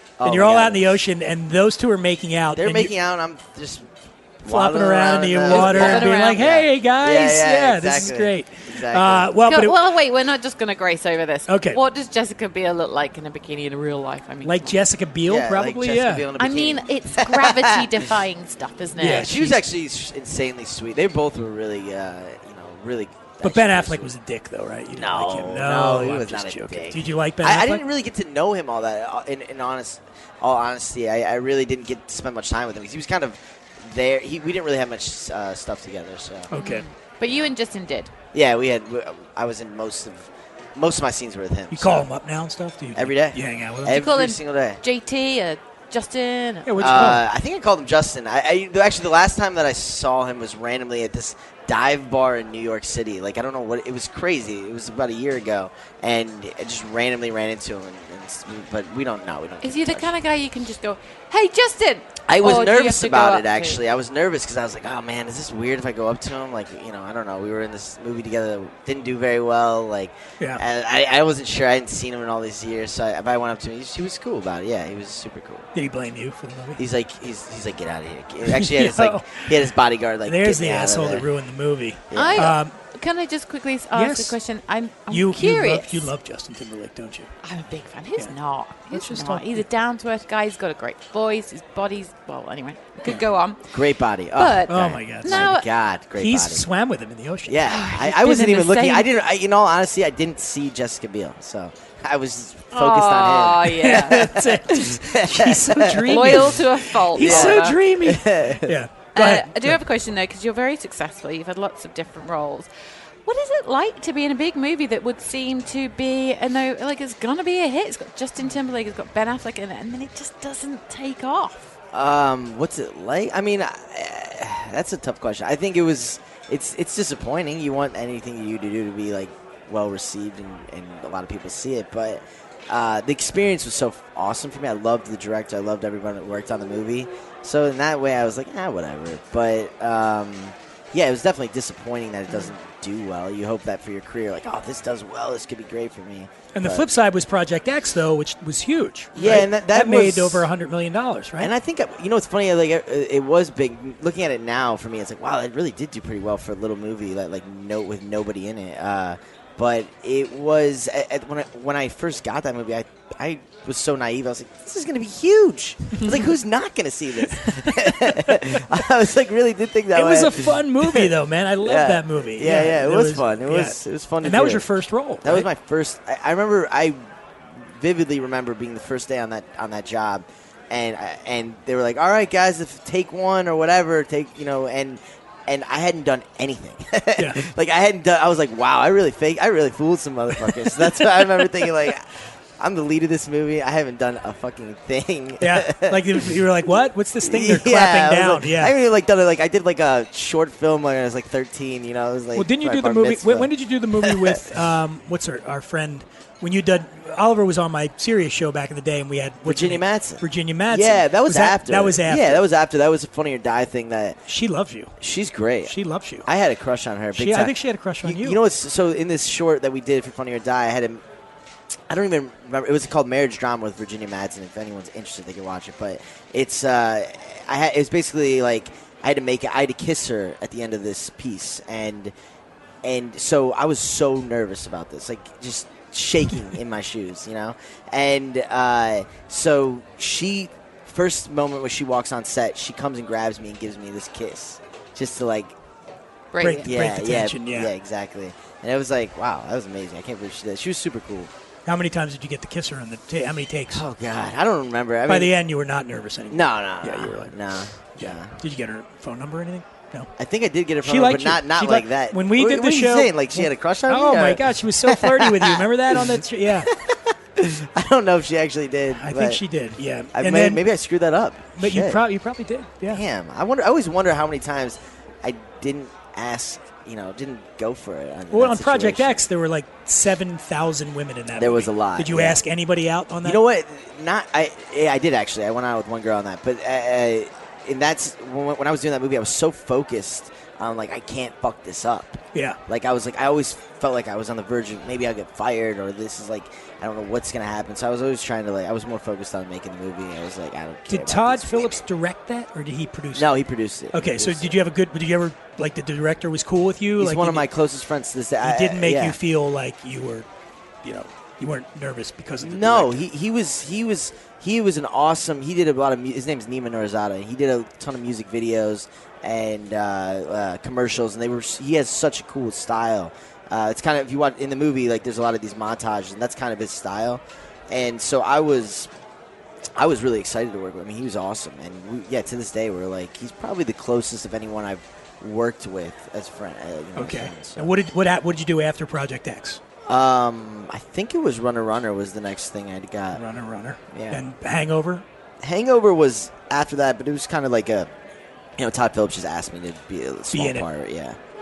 Oh, and you're my all God. out in the ocean, and those two are making out. They're and you- making out, and I'm just flopping waddling around in the the- water Flopping and being around. like, "Hey guys, Yeah, yeah, this is exactly. great." Exactly. Uh, well, Go- but it, well, wait, we're not just going to grace over this. Okay. What does Jessica Biel look like in a bikini in real life? I mean, like Jessica Biel, Yeah, like probably, Jessica yeah. Biel in a I mean, bikini. it's gravity-defying stuff, isn't it? Yeah, she was actually s- insanely sweet. They both were really, uh, you know, really. But Ben actually Affleck sweet. was a dick, though, right? You didn't No, like him. no, he I'm was just not a joking. dick. Did you like Ben? I, I Affleck? didn't really get to know him all that. uh, In, in honest, all honesty, I, I really didn't get to spend much time with him because he was kind of there. He, we didn't really have much uh, stuff together. So Okay. But you and Justin did. yeah, we had. we- I was in most of most of my scenes were with him. You so. call him up now and stuff? Do you, every day. You hang out with him? every call him- single day. JT, uh, Justin. uh, yeah, what's Uh, I think I called him Justin. I, I actually the last time that I saw him was randomly at this dive bar in New York City. Like I don't know what it was crazy. It was about a year ago, and I just randomly ran into him. And, and s- but we don't know. We don't. Is he the kind of guy you can just go, "Hey, Justin"? I was Or do you have nervous to go about up it to- actually. I was nervous because I was like, "Oh man, is this weird if I go up to him?" Like, you know, I don't know. We were in this movie together, that didn't do very well. Like, Yeah. and I, I wasn't sure. I hadn't seen him in all these years, so I, if I went up to him, he was, he was cool about it. Yeah, he was super cool. Did he blame you for the movie? He's like, he's, he's like, get out of here. Actually, he had his, like, Yo. he had his bodyguard like. There's "Get me the out of asshole there." that ruined the the movie. I Um, can I just quickly ask yes. a question? I'm, I'm you, curious. You love, you love Justin Timberlake, don't you? I'm a big fan. Who's Yeah. not? Who's Let's just not? talk- He's a down to earth guy. He's got a great voice. His body's well. Anyway, Hmm. could go on. Great body. Oh, But- Oh my God. Now- Oh, God, great He's body. swam with him in the ocean. Yeah, I, he's I been wasn't in even the looking. same- I didn't. I, in all honesty, I didn't see Jessica Biel, so I was focused oh on him. yeah, That's it. He's so dreamy. loyal to a fault. He's Oliver. so dreamy. yeah. Go Uh, ahead. I do have a question though, because you're very successful. You've had lots of different roles. What is it like to be in a big movie that would seem to be a no? Like it's gonna be a hit. It's got Justin Timberlake. It's got Ben Affleck in it, and then it just doesn't take off. Um, what's it like? I mean, I, that's a tough question. I think it was. It's it's disappointing. You want anything you do to be like well received and, and a lot of people see it, but uh, the experience was so f- awesome for me. I loved the director. I loved everyone that worked on the movie. So in that way, I was like, ah, whatever. But um, yeah, it was definitely disappointing that it doesn't do well. You hope that for your career, like, oh, this does well. This could be great for me. and the But- flip side was Project X, though, which was huge. Yeah, right? and that- that made was- over hundred million dollars, right? And I think you know it's funny. Like it, it was big. Looking at it now, for me, it's like wow, it really did do pretty well for a little movie that like no with nobody in it. Uh, but it was at, at- when I, when I first got that movie, I I was so naive. I was like, this is going to be huge. I was like, who's not going to see this? I was like, really did think that it was way. a fun movie, though, man. I love Yeah. that movie. Yeah, yeah, it was fun. It was- it was fun to And that do. was your first role. That was my right? first. I, I remember. I vividly remember being the first day on that on that job, and I- and they were like, "All right, guys, if take one or whatever, take you know." And and I hadn't done anything. Yeah. like I hadn't done. I was like, "Wow, I really fake. I really fooled some motherfuckers." That's what I remember thinking. Like, I'm the lead of this movie. I haven't done a fucking thing. Yeah, like you you were like, what? What's this thing they're Yeah, clapping I was down? like- yeah. I haven't even like done it. Like I did like a short film when I was like 13. You know, I was like. well, didn't you my do the bar movie? When, mitzvah. when did you do the movie with um, what's her, our friend? When you did Oliver was on my serious show back in the day, and we had what's her Virginia name? Madsen. Virginia Madsen. Yeah, that was, after. That was after. Yeah, that was after. That was a Funny or Die thing. That She loves you. she's great. She loves you. I had a crush on her. Big She- I time. think she had a crush on you. You know what's so in this short that we did for Funny or Die, I had a. I don't even remember. It was called Marriage Drama with Virginia Madsen. If anyone's interested, they can watch it. But it's uh, I had it was basically like I had to make it. I had to kiss her at the end of this piece, and and so I was so nervous about this, like just shaking in my shoes, you know. And uh, so she, first moment when she walks on set, she comes and grabs me and gives me this kiss, just to like, Brilliant. Break yeah, the yeah, tension, yeah. exactly. And it was like, wow, that was amazing. I can't believe she did. that. She was super cool. How many times did you get to kiss her on the? Ta- how many takes? Oh God, I don't remember. I By mean, the end, you were not nervous anymore. no, no, Yeah, no, you were like- no, no. Did you get her phone number or anything? No. I think I did get it from She her, liked but you. not not She like liked- that. When we What- did what the are you show, saying? like she had a crush on me. Oh my or- god, she was so flirty with you. Remember that on that? Yeah, I don't know if she actually did. I think but she did. Yeah, I and may, then maybe I screwed that up. but you Shit. probably you probably did. Yeah. Damn, I wonder. I always wonder how many times I didn't ask. You know, didn't go for it. in Well, that on Project situation. X, there were like seven thousand women in that. There movie. was a lot, Did you yeah. ask anybody out on that? You know what? Not I. Yeah, I did actually. I went out with one girl on that, but uh, and that's when, when I was doing that movie. I was so focused on like I can't fuck this up. Yeah. Like I was like I always felt like I was on the verge of maybe I'll get fired or this is like I don't know what's gonna happen. So I was always trying to like I was more focused on making the movie. I was like I don't. Care Did about Todd this. Phillips direct that, or did he produce? No, It? he produced it. He Okay, so produced did it. you have a good? Did you ever like the director was cool with you? He's like one you of my closest friends to this day. did- I- He didn't make yeah. you feel like you were, you know, you weren't nervous because of the No, director. he, he was he was he was an awesome. He did a lot of mu- his name's Nima Norizada. and He did a ton of music videos and uh, uh, commercials, and they were. He has such a cool style. Uh, it's kind of if you watch in the movie, like there's a lot of these montages, and that's kind of his style. And so I was I was really excited to work with. him. he was awesome, and we, yeah, to this day we're like he's probably the closest of anyone I've worked with as a friend. Uh, you know, Okay. friends, so. And what did what a- what did you do after Project X? Um, I think it was Runner Runner was the next thing I got. Runner, runner. Yeah. And Hangover. Hangover was after that, but it was kind of like a, you know, Todd Phillips just asked me to be a small in it. part. Yeah,